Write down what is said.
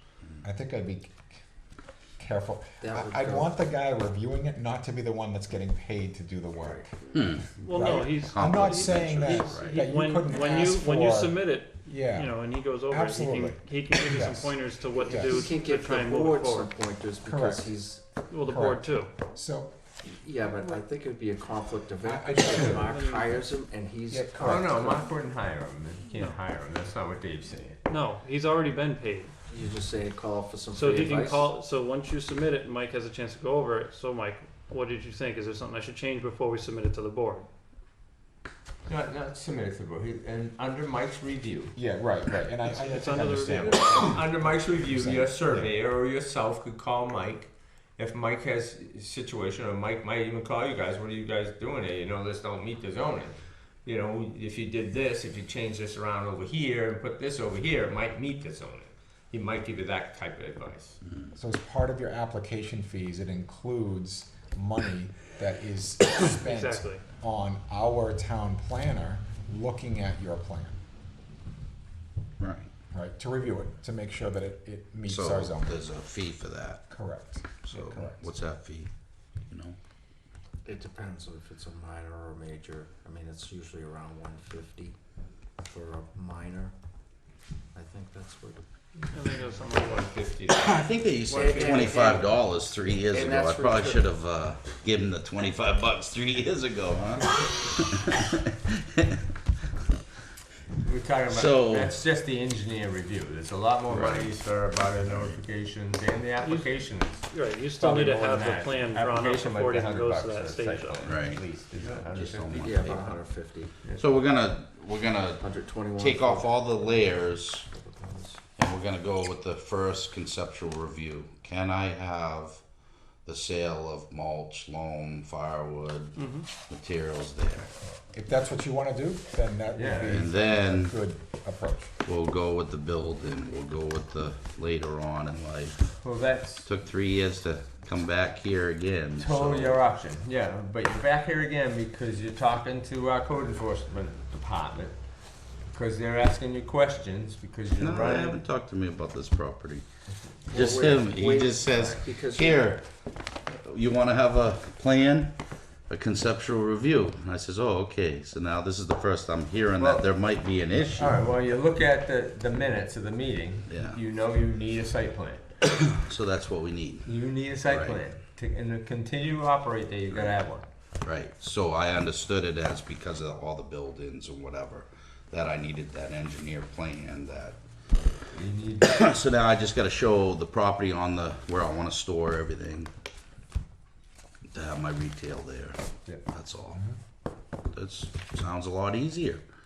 I think I'd be c- careful. That would I, I'd go- want the guy reviewing it not to be the one that's getting paid to do the work. Well, no, Right. he's. I'm not he's- saying that, he's- he- that you When, couldn't when you, ask when you for- submit it, Yeah. you know, and he goes over it, he can, Absolutely. he can give you some Yes. pointers to what to Yes. do You to can't get try from and move it board some forward. pointers Correct. because he's, Well, the board Correct. too. So yeah, but I think it'd be a conflict of I- I interest do. if Mark hires him and he's. Yeah, Oh correct. no, Mark wouldn't hire him. You can't No. hire him. That's not what Dave's saying. No, he's already been paid. You just say call for some So free he can advice. call, so once you submit it, Mike has a chance to go over it. So Mike, what did you think? Is there something I should change before we submit it to the board? Not not submitted to the board. He- And under Mike's review, yeah, right, right. And I, I It's- think it's I under the understand. review. under Mike's review, Same. your surveyor or yourself could call Mike. If Mike has a situation, or Mike might even call you guys, what are you guys doing here? You know, this don't meet the zoning. You know, if you did this, if you change this around over here and put this over here, it might meet the zoning. He might give you that type of advice. So as part of your application fees, it includes money that is spent Exactly. on our town planner looking at your plan, Right. right? To review it, to make sure that it, it meets So our zone. there's a fee for that. Correct. So Correct. what's that fee? You know? It depends if it's a minor or a major. I mean, it's usually around one fifty for a minor. I think that's what. I think it was something like, Fifty. I think they used to Well, have and- twenty-five dollars three years and ago. I that's probably for- should have uh, given the twenty-five bucks three years ago, huh? We're talking about, So- that's just the engineer review, there's a lot more Right. monies for about the notifications and the applications. right, you still need to have the plan drawn up Application might before it be even 100 goes to bucks that for stage site though. plan, Right. At least, isn't it? Just don't 150? want- Yeah, about hundred fifty, So we're gonna, we're gonna hundred twenty-one. take off all the layers and we're gonna go with the first conceptual review. Can I have the sale of mulch, loam, firewood, Mm-hmm. materials there? If that's what you wanna do, then that Yeah. would And be a then good approach. we'll go with the building, we'll go with the later on in life. Well, that's Took three years to come back here again. so- totally your option, yeah, but you're back here again because you're talking to our code enforcement department. Because they're asking you questions, because you're No, I running. haven't talked to me about this property. Just wait, him, he wait, just says, because- here, you wanna have a plan, a conceptual review? And I says, oh, okay, so now this is the first I'm hearing Well- that there might be an issue. Alright, well, you look at the, the minutes of the meeting, Yeah. you know you need a site plan. So that's what we need, You need a site Right. plan. To, and to continue to operate there, you gotta have one. right? So I understood it as because of all the buildings and whatever, that I needed that engineer plan that You need, so now I just gotta show the property on the, where I wanna store everything. To have my retail there, Yeah. that's all. That's, sounds a lot easier